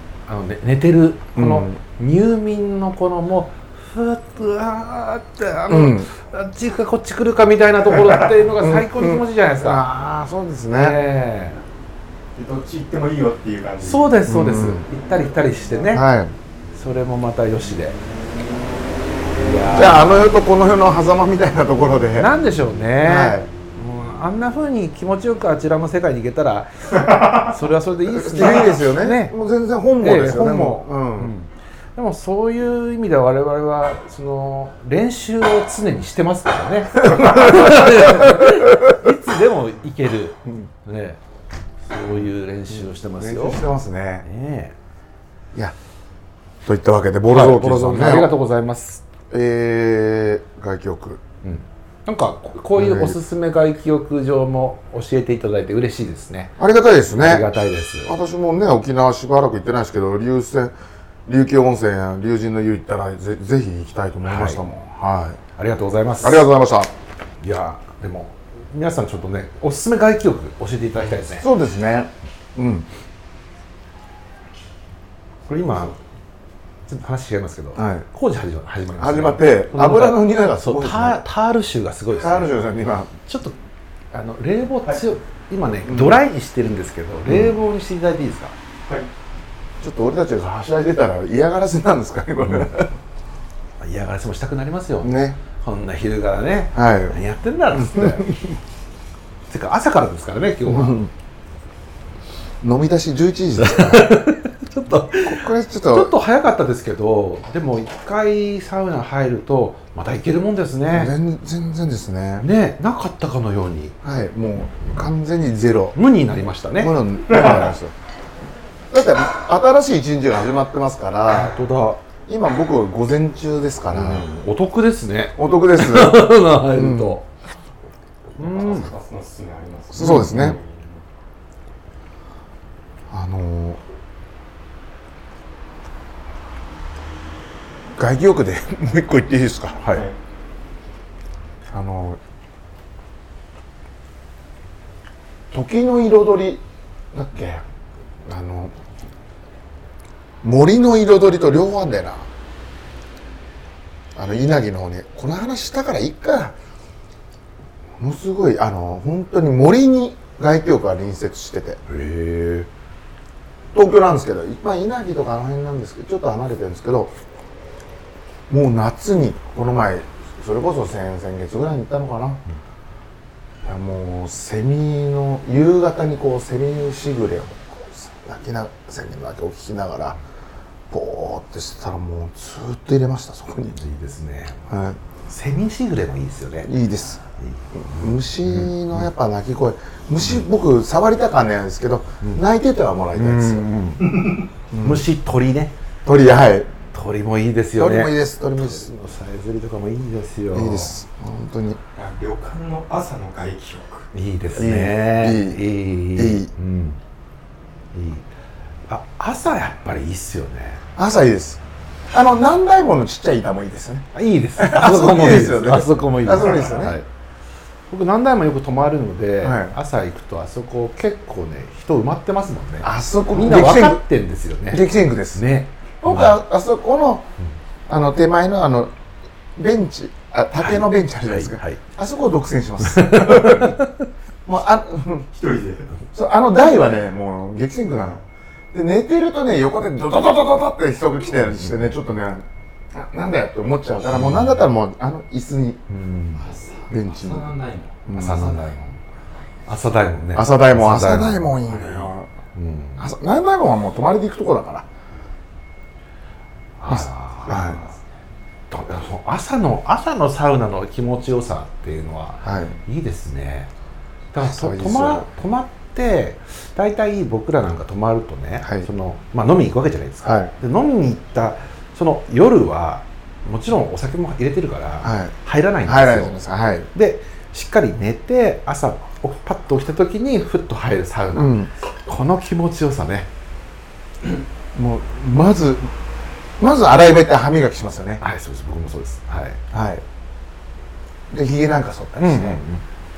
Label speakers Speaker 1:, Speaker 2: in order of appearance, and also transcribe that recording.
Speaker 1: あのね、寝てるこの入眠のこのもうふわっとあーってあの、
Speaker 2: うん
Speaker 1: あっちかこっち来るかみたいなところっていうのが最高に気持ちいいじゃないですか、
Speaker 2: ああそうです
Speaker 1: え
Speaker 2: ね
Speaker 1: え
Speaker 3: で どっち行ってもいいよっていう感じ
Speaker 1: そうですそうです、
Speaker 2: うん
Speaker 1: 行ったり来たりしてね、
Speaker 2: はい
Speaker 1: それもまたよしで
Speaker 2: じゃああの世とこの世の狭間み たいなところで
Speaker 1: なんでしょうね、
Speaker 2: はい
Speaker 1: うんあんなふうに気持ちよくあちらの世界に行けたら それはそれでいいです
Speaker 2: い
Speaker 1: ね
Speaker 2: いですよね
Speaker 1: ね
Speaker 2: もう全然本望ですよね、
Speaker 1: ええ本望
Speaker 2: もううん
Speaker 1: でもそういう意味では我々はその練習を常にしてますから ねいつでもいける、ね、そういう練習をしてます
Speaker 2: 練
Speaker 1: よ
Speaker 2: 習、してますね
Speaker 1: ね
Speaker 2: いやといったわけでボ
Speaker 1: え
Speaker 2: ルゾー
Speaker 1: ボ
Speaker 2: キ
Speaker 1: ロ
Speaker 2: ンさ
Speaker 1: ゾ
Speaker 2: ん
Speaker 1: ー
Speaker 2: ね、
Speaker 1: キありがとうございます、
Speaker 2: えー、外記憶
Speaker 1: なんかここういうおすすめ外記憶上も教えていただいて嬉しいですね
Speaker 2: ありがたいです
Speaker 1: ありが
Speaker 2: ね
Speaker 1: たいです
Speaker 2: 私もね沖縄しばらく行ってないですけど流泉琉球温泉や龍神の湯行ったらぜぜひ行きたいと思いましたもんはい、
Speaker 1: ありがとうございます
Speaker 2: ありがとうございました
Speaker 1: いやでも皆さんちょっとねおすすめ外記憶教えていただきたいですね
Speaker 2: そうですねうん
Speaker 1: これ今ちょっと話違いますけど、
Speaker 2: はい
Speaker 1: 工事始ま始まりましたね
Speaker 2: 始まって
Speaker 1: こ
Speaker 2: 油の匂いがす
Speaker 1: そ
Speaker 2: ごいうで
Speaker 1: タ
Speaker 2: すね
Speaker 1: ータール臭がすごいです、
Speaker 2: タール
Speaker 1: ね、
Speaker 2: ジョさん今
Speaker 1: ちょっとあの冷房強い、今ねドライにしてるんですけど、冷房にしていただいていいですか、
Speaker 3: はい
Speaker 2: ちょっと俺たちがはしゃいでたら嫌がらせなんですかねこれ、
Speaker 1: 嫌がらせもしたくなりますよ、
Speaker 2: ね
Speaker 1: こんな昼からね、
Speaker 2: はい
Speaker 1: 何やってんだろうっつ っててか朝からですからね今日は、
Speaker 2: 飲み出し11時ですから
Speaker 1: ちょっと
Speaker 2: これちょっ
Speaker 1: ちょっ
Speaker 2: と
Speaker 1: と早かったですけどでも一回サウナ入るとまた行けるもんですね
Speaker 2: 全全然ですね
Speaker 1: ねなかったかのように
Speaker 2: はいもう完全にゼロ
Speaker 1: 無になりましたね
Speaker 2: もうなんもうなんですよだって新しい一日が始まってますから
Speaker 1: 本当
Speaker 2: 今僕は午前中ですか
Speaker 1: だ、
Speaker 2: ら、
Speaker 1: うんお得です ね
Speaker 2: お得です
Speaker 1: サウナ入 ると、うん
Speaker 3: おすすめあります
Speaker 2: そうですねあのー外気浴で もう一個言っていいですかはい
Speaker 3: はい
Speaker 2: あの時の彩りだっけあの森の彩りと両方あんだよなあの稲城の方にこの話したからいっかものすごいあの本当に森に外気浴が隣接してて
Speaker 1: へ
Speaker 2: 東京なんですけど、まあ、稲城とかあの辺なんですけどちょっと離れてるんですけどもう夏にこの前それこそ先先月ぐらいに行ったのかな、いやもうセミの夕方にこうセミしぐれをこう鳴きなセミの鳴きを聞きながらぼーってしてたらもうずーっと入れましたそこに、
Speaker 1: いいですね
Speaker 2: は
Speaker 1: セミシグレもいいですよね
Speaker 2: い、いいです虫のやっぱ鳴き声虫僕触りたかんないんですけど、泣いててはもらいたいですよ、
Speaker 1: 虫鳥ね
Speaker 2: 鳥はい
Speaker 1: 鳥もいいですよね
Speaker 2: 鳥もいいです鳥もいいです
Speaker 1: さえずりとかもいいですよ
Speaker 2: いいです本当に
Speaker 3: あ旅館の朝の外気浴
Speaker 1: いいですね
Speaker 2: いい
Speaker 1: いいい
Speaker 2: いい
Speaker 1: うん、いいあ朝やっぱりいいっすよね
Speaker 2: 朝いいですあの何台ものちっちゃい板もいいですね
Speaker 1: あいいです
Speaker 2: あそこもいいですよね
Speaker 1: あそこもいいです
Speaker 2: あそこもいいですよね
Speaker 1: はい僕何台もよく泊まるので、
Speaker 2: はい
Speaker 1: 朝行くとあそこ結構ね人埋まってますもんね
Speaker 2: あそこ
Speaker 1: みんな分か
Speaker 2: 激
Speaker 1: ってんですよね
Speaker 2: 戦区激戦区です
Speaker 1: ね
Speaker 2: 僕
Speaker 1: まあ
Speaker 2: はあそこのあの手前のあのベンチあ竹のベンチあるじゃないですか、
Speaker 1: はいはい
Speaker 2: あそこを独占します もうあ,うん、
Speaker 3: 一人で
Speaker 2: そうあの台はねもう激戦区なので寝てるとね横でドドドドドドって人が来たりしてねちょっとねななんだよって思っちゃうからもうなんだったらもうあの椅子に
Speaker 1: うん
Speaker 2: ベンチに
Speaker 4: 朝ないの
Speaker 2: うん
Speaker 1: 朝の大門朝大門ね
Speaker 2: 朝大門朝
Speaker 1: 大
Speaker 2: 大
Speaker 1: 門
Speaker 2: 門いいのよ
Speaker 1: うん
Speaker 2: 朝大門はもう泊まりで行くとこだから
Speaker 1: はい
Speaker 2: は
Speaker 1: と朝の朝のサウナの気持ちよさっていうのはい
Speaker 2: はい
Speaker 1: いいですねだから
Speaker 2: そ
Speaker 1: と
Speaker 2: ういい
Speaker 1: 泊
Speaker 2: ですよ
Speaker 1: ま泊まって大体僕らなんか泊まるとね、
Speaker 2: はい
Speaker 1: そのまあ、飲みに行くわけじゃないですか、
Speaker 2: はい
Speaker 1: で飲みに行ったその夜はもちろんお酒も入れてるから、
Speaker 2: はい
Speaker 1: 入らないんですよ、
Speaker 2: 入らないですはい
Speaker 1: でしっかり寝て朝おパッと起きた時にふっと入るサウナ、
Speaker 2: うん
Speaker 1: この気持ちよさね
Speaker 2: もうまずまず洗い場行って歯磨きしますよね
Speaker 1: はいそうです僕もそうですはい、
Speaker 2: はいでひげなんか剃ったり
Speaker 1: う
Speaker 2: し
Speaker 1: ん
Speaker 2: て、